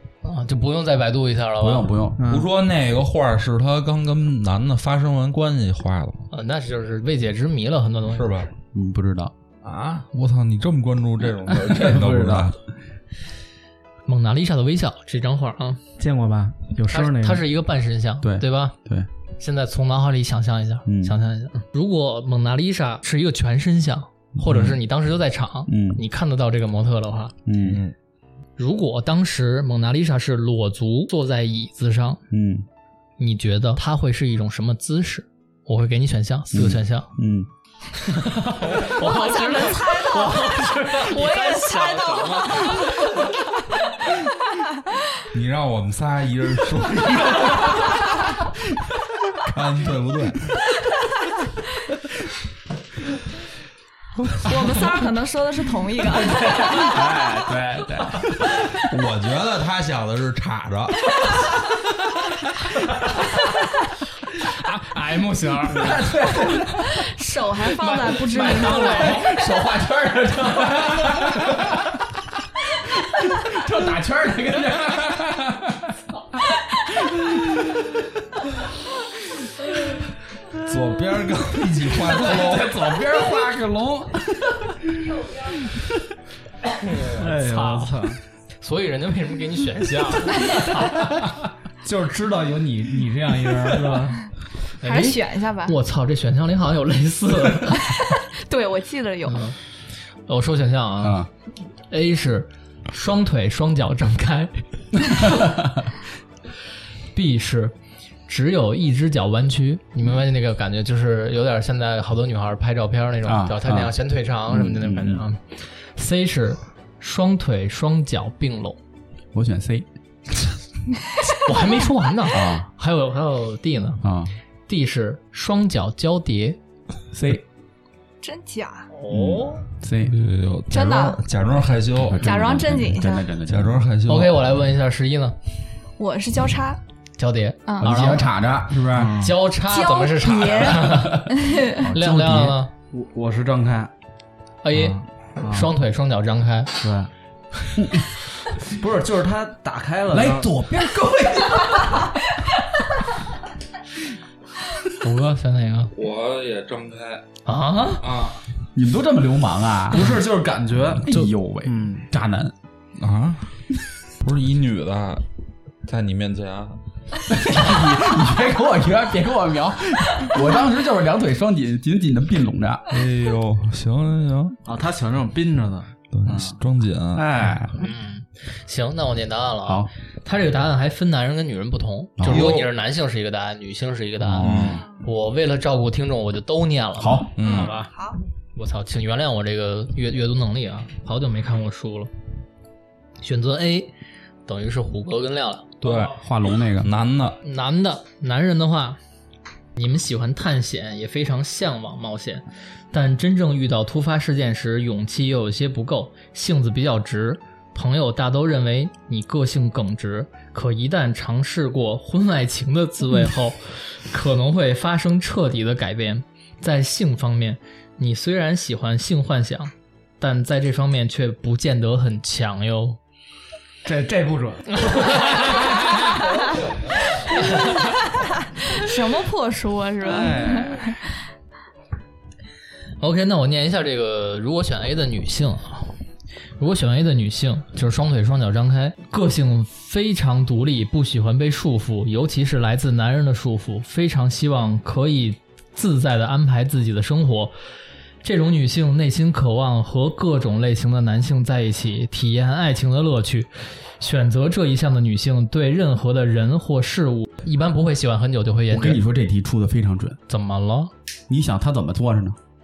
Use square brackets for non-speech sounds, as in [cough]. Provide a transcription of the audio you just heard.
啊，就不用再百度一下了吧？不用不用，嗯不说那个画是他刚跟男的发生完关系画的吗？啊，那就是未解之谜了，很多东西是？吧？嗯，不知道， [laughs] 啊！我操，你这么关注这种事儿，这你都不知道？蒙娜丽莎的微笑》这张画啊，见过吧？有声它儿那是个，它是一个半身像，对对吧？对，现在从脑海里想象一下，嗯想象一下，如果蒙娜丽莎是一个全身像，或者是你当时就在场，嗯你看得到这个模特的话，嗯如果当时蒙娜丽莎是裸足坐在椅子上，嗯你觉得她会是一种什么姿势？我会给你选项，四个选项。嗯，我好像能猜到，我也猜到了。你让我们仨一人说一个， [laughs] 看对不对？我们仨可能说的是同一个，哎，对对，我觉得他想的是插着， M 型，手还放在不知名部位。手画圈儿的，这打圈儿的跟着。左边跟我一起画骷髅，左边画个龙，哎呦我操！所以人家为什么给你选 [laughs] 项？就是知道有你你这样一个人是吧？还是选一下吧。哎我操，这选项里好像有类似 [laughs] 的。对，我记得有。我说选项啊 [laughs] 啊，A 是双腿双脚张 [laughs] 开，B 是只有一只脚弯曲，你明白那个感觉，就是有点现在好多女孩拍照片那种啊，脚太那啊嗯样，显腿长什么的那种感觉啊。C 是双腿双脚并拢，我选 C 我还没说完呢啊还有还有 D 呢啊，D 是双脚交叠。 ，C 真假？嗯哦 C，假真的装假装害羞，假装正经一下真的真的假装害羞。 ，OK，我来问一下十一呢，我是交叉，交叠，嗯啊你想插着是不是？嗯交叉啊怎么是叉？交叠亮亮呢我我是张开， ？A 双腿双脚张开，对，不是，就是他打开了，然来后左边各位，狗哥选哪个我也张开啊？啊你们都这么流氓啊？不是，就是感觉，哎呦喂，嗯，渣男，啊！ [laughs] 不是一女的在你面前，你 [laughs] 别跟我聊，别跟我聊，我当时就是两腿双紧紧紧的并拢着，哎呦，行行行，啊，他喜欢这种宾着的，对，装紧。啊哎，啊嗯，行，那我念答案了啊。好，他这个答案还分男人跟女人不同，就如果你是男性是一个答案，女性是一个答案。嗯，我为了照顾听众，我就都念了。好，嗯好吧。好，我操，请原谅我这个阅阅读能力啊，好久没看过书了。选择 A 等于是虎哥跟亮亮。对，画龙那个，男的，男的，男人的话，你们喜欢探险，也非常向往冒险，但真正遇到突发事件时，勇气又有些不够，性子比较直，朋友大都认为你个性耿直，可一旦尝试过婚外情的滋味后，可能会发生彻底的改变。在性方面，你虽然喜欢性幻想，但在这方面却不见得很强哟。这这不准，什么破说是吧？ OK，那我念一下这个，如果选 A 的女性啊，如果选 A 的女性就是双腿双脚张开，个性非常独立，不喜欢被束缚，尤其是来自男人的束缚，非常希望可以自在的安排自己的生活。这种女性内心渴望和各种类型的男性在一起，体验爱情的乐趣。选择这一项的女性，对任何的人或事物，一般不会喜欢很久就会厌我跟你倦。说这题出的非常准，怎么了？ [laughs] 你想他怎么坐着呢？